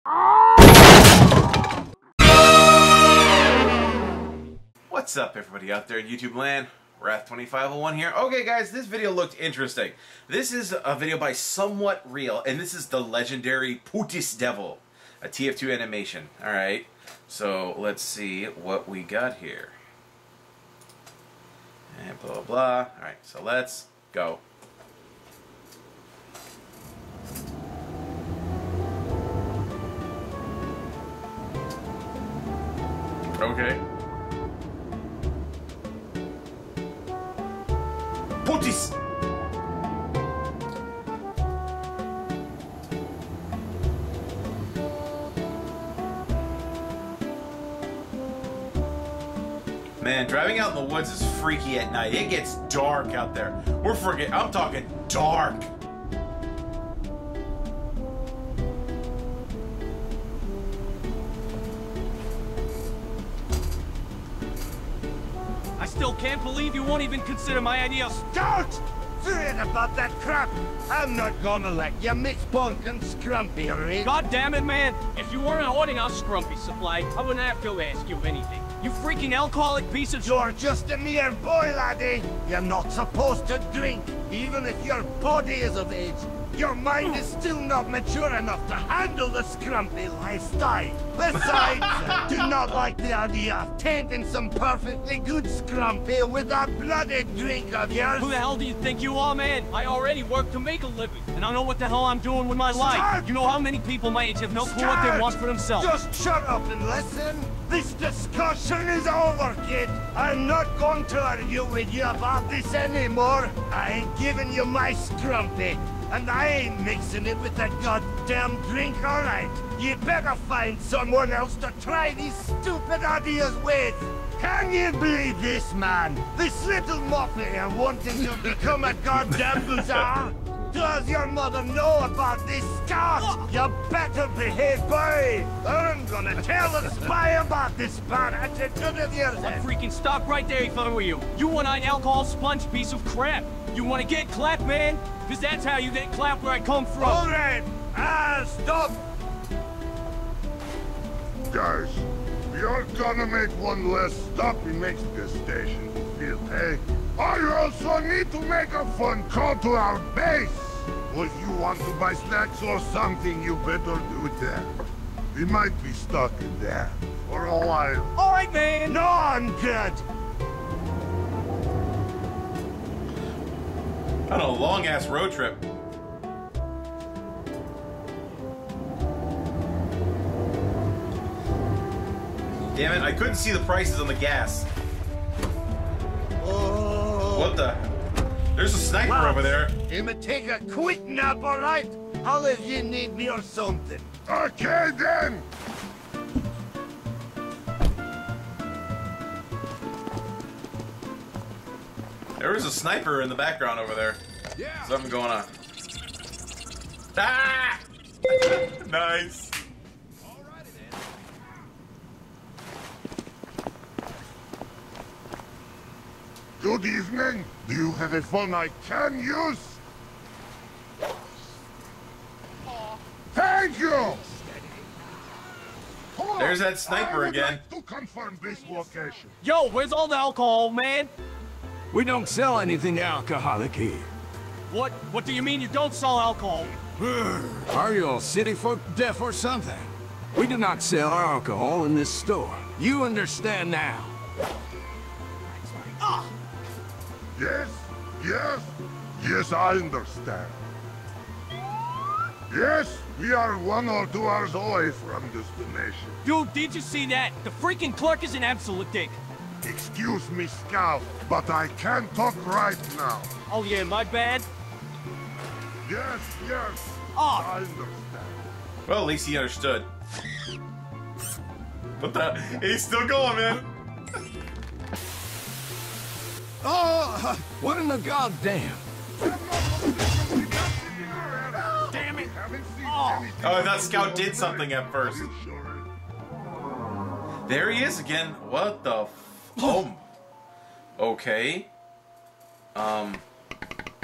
What's up, everybody out there in YouTube land? Wrath2501 here. Okay, guys, this video looked interesting. This is a video by Somewhat Real, and this is the legendary Pootis Devil, a TF2 animation. Alright, so let's see what we got here. And blah, blah, blah. Alright, so let's go. Okay. Pootis! Man, driving out in the woods is freaky at night. It gets dark out there. We're forget I'm talking dark. Believe you won't even consider my idea of... Don't! Forget about that crap! I'm not gonna let you mix punk and scrumpy, alright? God damn it, man! If you weren't hoarding our scrumpy supply, I wouldn't have to ask you anything. You freaking alcoholic piece of... You're just a mere boy, laddie! You're not supposed to drink, even if your body is of age. Your mind is still not mature enough to handle the scrumpy lifestyle. Besides, I do not like the idea of tainting some perfectly good scrumpy with that bloody drink of yours. Who the hell do you think you are, man? I already work to make a living, and I know what the hell I'm doing with my life. You know how many people my age have no clue what they want for themselves. Just shut up and listen. This discussion is over, kid. I'm not going to argue with you about this anymore. I ain't giving you my scrumpy. And I ain't mixing it with that goddamn drink, alright? You better find someone else to try these stupid ideas with. Can you believe this, man? This little muffin wanting to become a goddamn bazaar? Does your mother know about this, Scott? You better behave, boy! I'm gonna tell the spy about this bad attitude of yours. Freaking stop right there if I were you. You one-eyed alcohol sponge piece of crap. You want to get clapped, man? Because that's how you get clapped where I come from. Alright, ah, stop! Guys, we are gonna make one less stop in Mexico Station field, hey? I also need to make a phone call to our base! Well, if you want to buy snacks or something, you better do that. We might be stuck in there for a while. All right, man. No, I'm good. On a long ass road trip. Damn it, I couldn't see the prices on the gas. Oh. What the? There's a sniper Wow. over there. I'ma take a quick nap, alright? I'll if you need me or something. Okay then! There was a sniper in the background over there. Yeah! Something going on. Ah! nice. Good evening. Do you have a phone I can use? Thank you! There's that sniper again. Like to confirm this location. Yo, where's all the alcohol, man? We don't sell anything alcoholic here. What? What do you mean you don't sell alcohol? Are you a city folk deaf or something? We do not sell alcohol in this store. You understand now? Ah. Yes, yes, yes, I understand. Yes, we are one or two hours away from destination. Dude, did you see that? The freaking clerk is an absolute dick. Excuse me, Scout, but I can't talk right now. Oh yeah, my bad. Yes, yes, Oh. I understand. Well, at least he understood. What the? He's still going, man. Oh, what in the goddamn? Damn it! Oh. anything Oh, I thought Scout did something at first. There he is again. What the? Oh. Okay. Um.